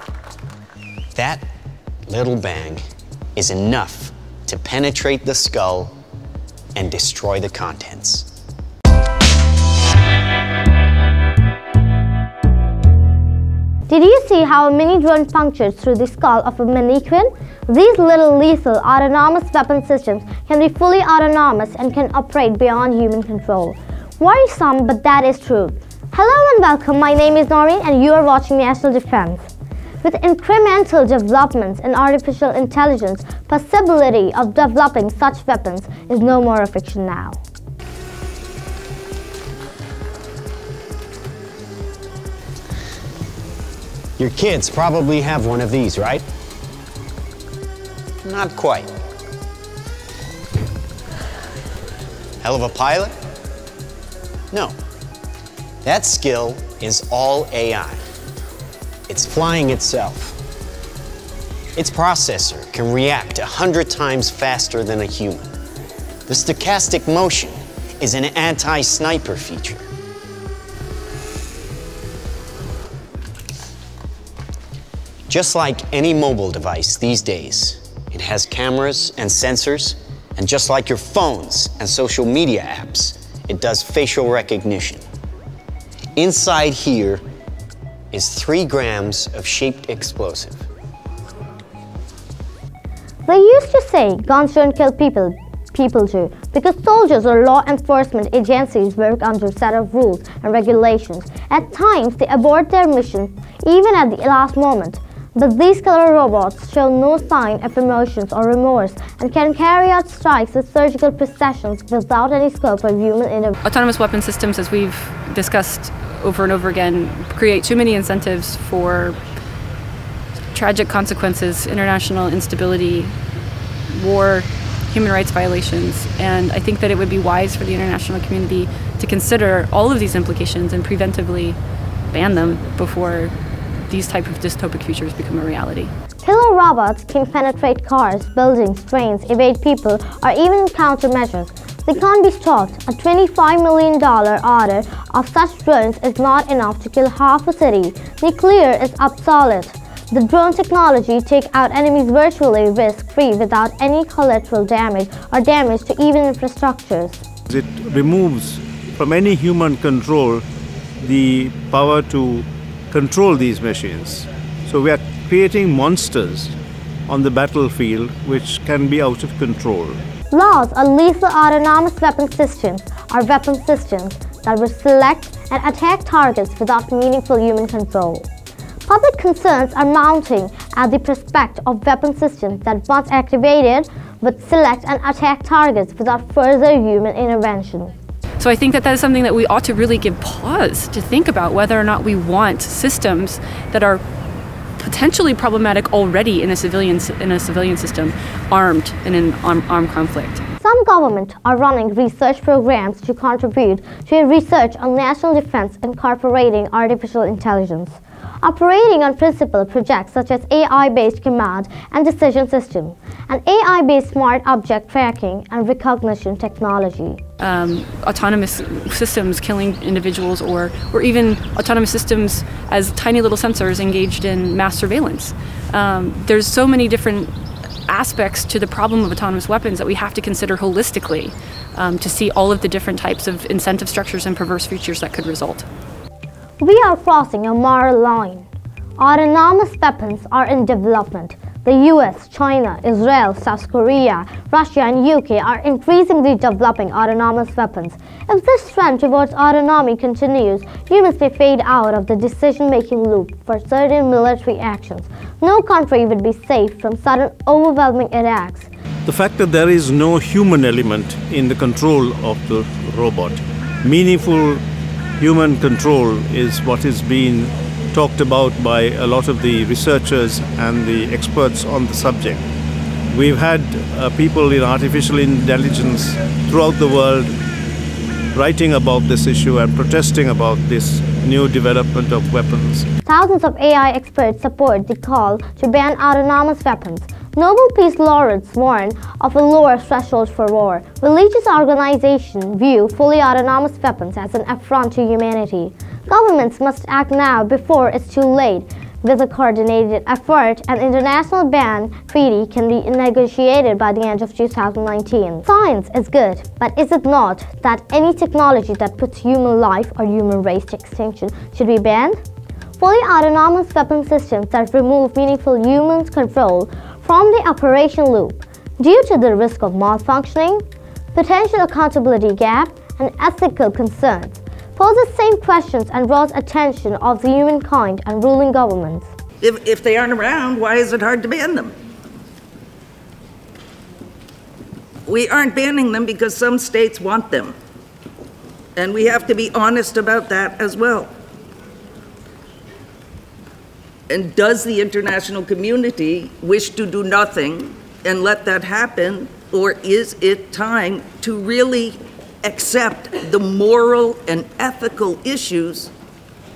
That little bang is enough to penetrate the skull and destroy the contents. Did you see how a mini drone punctured through the skull of a mannequin? These little lethal autonomous weapon systems can be fully autonomous and can operate beyond human control. Worrisome, but that is true. Hello and welcome, my name is Noreen and you are watching National Defense. With incremental developments in artificial intelligence, possibility of developing such weapons is no more a fiction now. Your kids probably have one of these, right? Not quite. Hell of a pilot? No. That skill is all AI. It's flying itself. Its processor can react a hundred times faster than a human. The stochastic motion is an anti-sniper feature. Just like any mobile device these days, it has cameras and sensors, and just like your phones and social media apps, it does facial recognition. Inside here is three grams of shaped explosive. They used to say guns don't kill people, people do, because soldiers or law enforcement agencies work under a set of rules and regulations. At times, they abort their mission, even at the last moment. But these killer robots show no sign of emotions or remorse and can carry out strikes with surgical precision without any scope of human intervention. Autonomous weapon systems, as we've discussed over and over again, create too many incentives for tragic consequences, international instability, war, human rights violations, and I think that it would be wise for the international community to consider all of these implications and preventively ban them before these type of dystopic futures become a reality. Killer robots can penetrate cars, buildings, trains, evade people, or even countermeasures. They can't be stopped. A $25 million order of such drones is not enough to kill half a city. Nuclear is obsolete. The drone technology take out enemies virtually risk-free without any collateral damage or damage to even infrastructures. It removes from any human control the power to control these machines. So we are creating monsters on the battlefield which can be out of control. Laws on lethal autonomous weapon systems are weapon systems that will select and attack targets without meaningful human control. Public concerns are mounting at the prospect of weapon systems that once activated would select and attack targets without further human intervention. So I think that that is something that we ought to really give pause to think about whether or not we want systems that are potentially problematic already in a civilian in a civilian system, armed in an armed, armed conflict. Some governments are running research programs to contribute to research on national defense incorporating artificial intelligence operating on principal projects such as AI-based command and decision system, and AI-based smart object tracking and recognition technology. Um, autonomous systems killing individuals or, or even autonomous systems as tiny little sensors engaged in mass surveillance. Um, there's so many different aspects to the problem of autonomous weapons that we have to consider holistically um, to see all of the different types of incentive structures and perverse features that could result. We are crossing a moral line. Autonomous weapons are in development. The US, China, Israel, South Korea, Russia and UK are increasingly developing autonomous weapons. If this trend towards autonomy continues, humans may fade out of the decision-making loop for certain military actions. No country would be safe from sudden overwhelming attacks. The fact that there is no human element in the control of the robot, meaningful human control is what is being talked about by a lot of the researchers and the experts on the subject. We've had uh, people in artificial intelligence throughout the world writing about this issue and protesting about this new development of weapons. Thousands of AI experts support the call to ban autonomous weapons. Nobel Peace laureates warn of a lower threshold for war. Religious organizations view fully autonomous weapons as an affront to humanity. Governments must act now before it's too late. With a coordinated effort, an international ban treaty can be negotiated by the end of 2019. Science is good, but is it not that any technology that puts human life or human race to extinction should be banned? Fully autonomous weapon systems that remove meaningful human control from the operation loop due to the risk of malfunctioning, potential accountability gap, and ethical concerns pose the same questions and draws attention of the humankind and ruling governments. If, if they aren't around, why is it hard to ban them? We aren't banning them because some states want them. And we have to be honest about that as well. And does the international community wish to do nothing and let that happen? Or is it time to really accept the moral and ethical issues